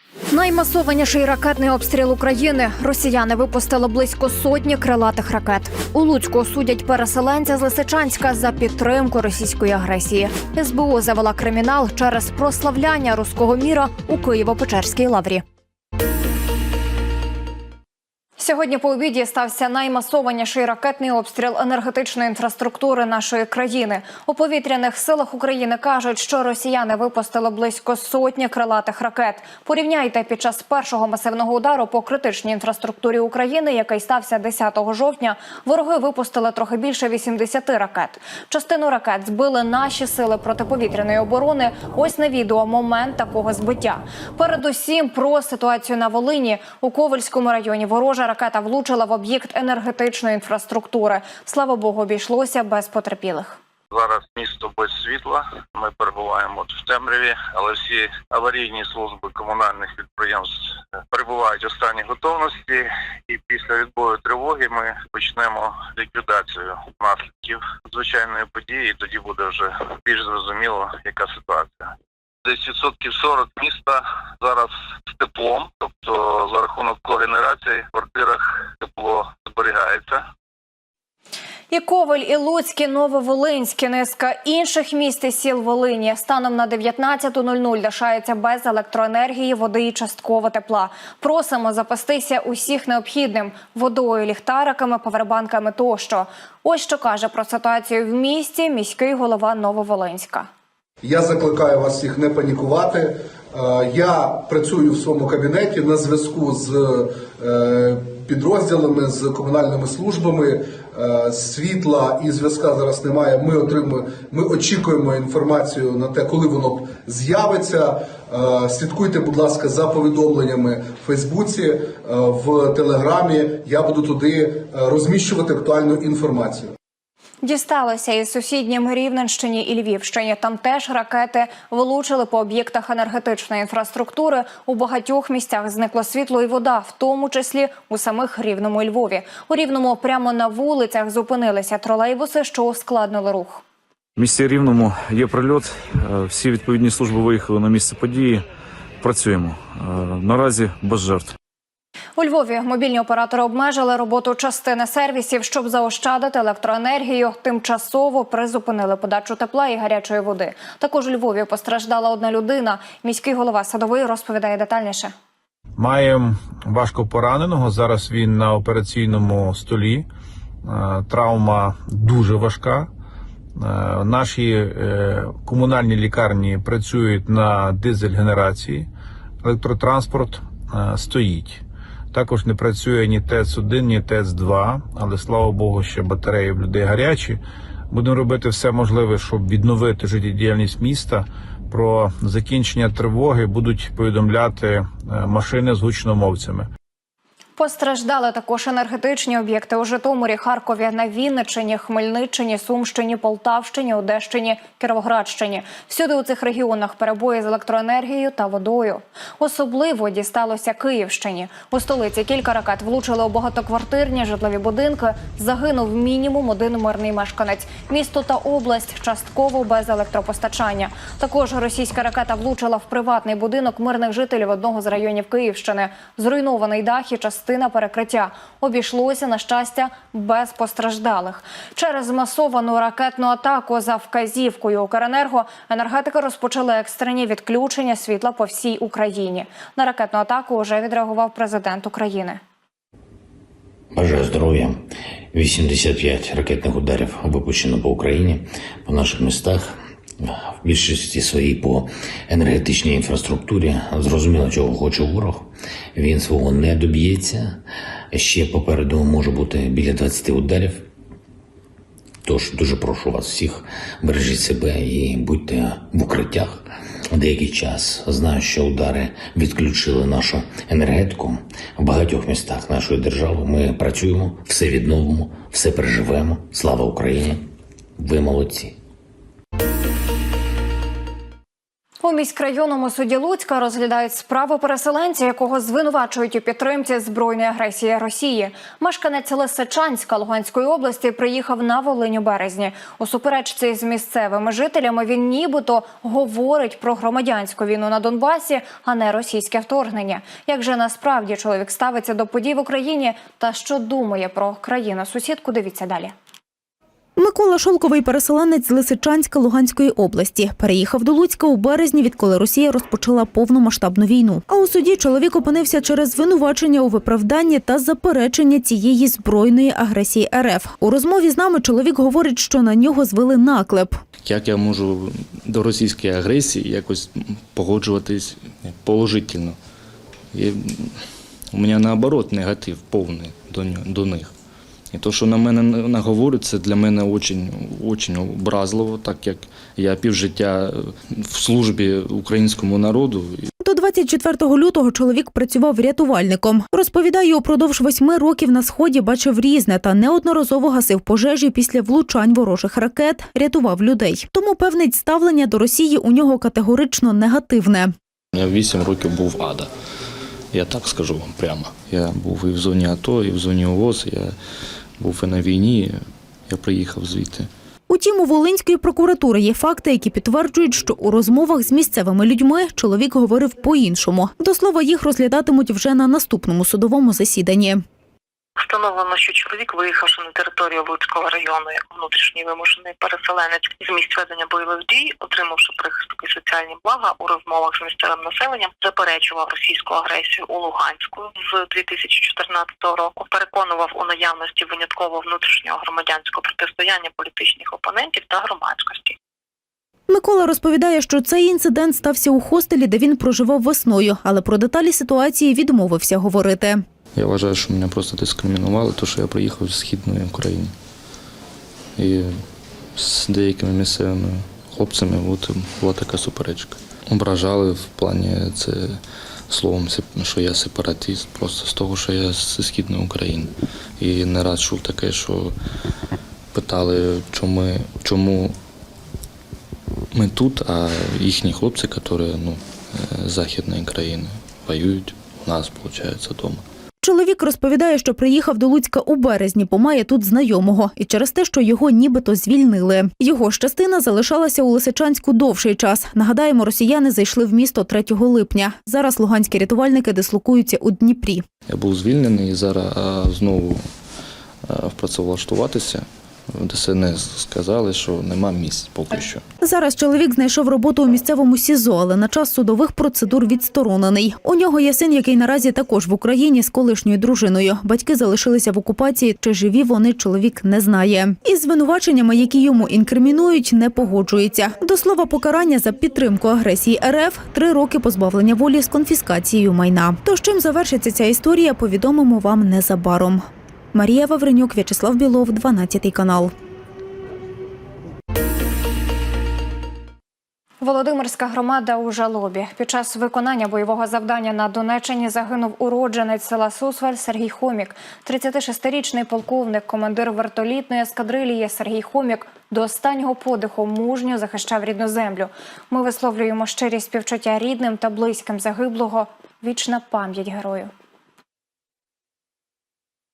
Наймасованіший ракетний обстріл України. Росіяни випустили близько сотні крилатих ракет. У Луцьку судять переселенця з Лисичанська за підтримку російської агресії. СБУ завела кримінал через прославляння руського міра у Києво-Печерській лаврі. Сьогодні по обіді стався наймасованіший ракетний обстріл енергетичної інфраструктури нашої країни. У повітряних силах України кажуть, що росіяни випустили близько сотні крилатих ракет. Порівняйте під час першого масивного удару по критичній інфраструктурі України, який стався 10 жовтня. Вороги випустили трохи більше 80 ракет. Частину ракет збили наші сили протиповітряної оборони. Ось на відео момент такого збиття. Передусім про ситуацію на Волині у Ковальському районі. Ворожа ракета влучила в об'єкт енергетичної інфраструктури. Слава Богу, обійшлося без потерпілих. Зараз місто без світла. Ми перебуваємо в темряві, але всі аварійні служби комунальних підприємств перебувають у стані готовності. І після відбою тривоги ми почнемо ліквідацію наслідків звичайної події. І тоді буде вже більш зрозуміло, яка ситуація. Десь відсотків 40 міста зараз з теплом, тобто за рахунок когенерації в квартирах тепло зберігається. І Коваль, і Луцьк, і Нововолинськ, і низка інших міст і сіл Волині станом на 19.00 лишаються без електроенергії, води і частково тепла. Просимо запастися усіх необхідним водою, ліхтариками, павербанками тощо. Ось що каже про ситуацію в місті міський голова Нововолинська. Я закликаю вас всіх не панікувати. Е, Я працюю в своєму кабінеті на зв'язку з е, підрозділами, з комунальними службами. Е, Світла і зв'язка зараз немає. Ми отримуємо, ми очікуємо інформацію на те, коли воно з'явиться. Слідкуйте, будь ласка, за повідомленнями в Фейсбуці, в Телеграмі. Я буду туди розміщувати актуальну інформацію. Дісталося і сусіднім Рівненщині і Львівщині. Там теж ракети влучили по об'єктах енергетичної інфраструктури. У багатьох місцях зникло світло і вода, в тому числі у самих Рівному і Львові. У Рівному прямо на вулицях зупинилися тролейбуси, що ускладнили рух. В місті Рівному є прильот. Е, Всі відповідні служби виїхали на місце події. Працюємо Е, наразі без жертв. У Львові мобільні оператори обмежили роботу частини сервісів, щоб заощадити електроенергію. Тимчасово призупинили подачу тепла і гарячої води. Також у Львові постраждала одна людина. Міський голова садовий розповідає детальніше. Маємо важко пораненого. Зараз він на операційному столі. Е, Травма дуже важка. Е, Наші е, комунальні лікарні працюють на дизель-генерації. Електротранспорт стоїть. Також не працює ні ТЕЦ-1, ні ТЕЦ-2, але слава Богу, що батареї в людей гарячі. Будемо робити все можливе, щоб відновити життєдіяльність міста. Про закінчення тривоги будуть повідомляти е, машини з гучномовцями. Постраждали також енергетичні об'єкти у Житомирі, Харкові, на Вінниччині, Хмельниччині, Сумщині, Полтавщині, Одещині, Кіровоградщині. Всюди у цих регіонах перебої з електроенергією та водою. Особливо дісталося Київщині. У столиці кілька ракет влучили у багатоквартирні житлові будинки. Загинув мінімум один мирний мешканець. Місто та область частково без електропостачання. Також російська ракета влучила в приватний будинок мирних жителів одного з районів Київщини. Зруйнований дах і частина перекриття. Обійшлося на щастя без постраждалих. Через масовану ракетну атаку за вказівкою Укренерго енергетики розпочали екстрені відключення світла по всій Україні. На ракетну атаку вже відреагував президент України. Бажаю здоров'я. 85 ракетних ударів випущено по Україні, по наших містах, в більшості своїй по енергетичній інфраструктурі. Зрозуміло, чого хоче ворог. Він свого не доб'ється. Ще попереду може бути біля 20 ударів. Тож дуже прошу вас всіх, бережіть себе і будьте в укриттях. Деякий час знаю, що удари відключили нашу енергетику в багатьох містах нашої держави. Ми працюємо, все відновимо, все переживемо. Слава Україні! Ви молодці! У міськрайонному суді Луцька розглядають справу переселенця, якого звинувачують у підтримці збройної агресії Росії. Мешканець Лисичанська Луганської області приїхав на Волинь у березні. У суперечці з місцевими жителями він нібито говорить про громадянську війну на Донбасі, а не російське вторгнення. Як же насправді чоловік ставиться до подій в Україні та що думає про країну сусідку? Дивіться далі. Микола Шолковий переселенець з Лисичанська Луганської області. Переїхав до Луцька у березні, відколи Росія розпочала повномасштабну війну. А у суді чоловік опинився через звинувачення у виправданні та заперечення цієї збройної агресії РФ. У розмові з нами чоловік говорить, що на нього звели наклеп. Як я можу до російської агресії якось погоджуватись положительно? І у мене наоборот негатив повний до, них. І то, що на мене наговорять, це для мене очень, очень образливо, так як я півжиття в службі українському народу. До 24 лютого чоловік працював рятувальником. Розповідає, упродовж восьми років на сході бачив різне та неодноразово гасив пожежі після влучань ворожих ракет, рятував людей. Тому певнить ставлення до Росії у нього категорично негативне. Я вісім років був ада. Я так скажу вам прямо. Я був і в зоні АТО, і в зоні ОВОЗ, я був і на війні, я приїхав звідти. Утім, у Волинської прокуратури є факти, які підтверджують, що у розмовах з місцевими людьми чоловік говорив по-іншому. До слова, їх розглядатимуть вже на наступному судовому засіданні. Встановлено, що чоловік, виїхавши на територію Луцького району як внутрішній вимушений переселенець з місць ведення бойових дій, отримавши прихисток і соціальні блага у розмовах з місцевим населенням, заперечував російську агресію у Луганську з 2014 року. Переконував у наявності винятково внутрішнього громадянського протистояння політичних опонентів та громадськості. Микола розповідає, що цей інцидент стався у хостелі, де він проживав весною, але про деталі ситуації відмовився говорити. Я вважаю, що мене просто дискримінували, тому що я приїхав з Східної України. І з деякими місцевими хлопцями от, була така суперечка. Ображали в плані це словом, що я сепаратист, просто з того, що я з Східної України. І не раз чув таке, що питали, чому, чому ми тут, а їхні хлопці, які ну, е, з Західної країни, воюють у нас, виходить, вдома. Чоловік розповідає, що приїхав до Луцька у березні, бо має тут знайомого, і через те, що його нібито звільнили. Його ж частина залишалася у Лисичанську довший час. Нагадаємо, росіяни зайшли в місто 3 липня. Зараз луганські рятувальники дислокуються у Дніпрі. Я був звільнений і зараз знову впрацевлаштуватися. ДСНС сказали, що нема місць поки що. Зараз чоловік знайшов роботу у місцевому СІЗО, але на час судових процедур відсторонений. У нього є син, який наразі також в Україні з колишньою дружиною. Батьки залишилися в окупації. Чи живі вони чоловік не знає. Із звинуваченнями, які йому інкримінують, не погоджується. До слова, покарання за підтримку агресії РФ три роки позбавлення волі з конфіскацією майна. Тож чим завершиться ця історія, повідомимо вам незабаром. Марія Вавренюк, В'ячеслав Білов, 12 канал. Володимирська громада у жалобі. Під час виконання бойового завдання на Донеччині загинув уродженець села Сусваль Сергій Хомік. 36-річний полковник, командир вертолітної ескадрилії Сергій Хомік до останнього подиху мужньо захищав рідну землю. Ми висловлюємо щирі співчуття рідним та близьким загиблого. Вічна пам'ять герою.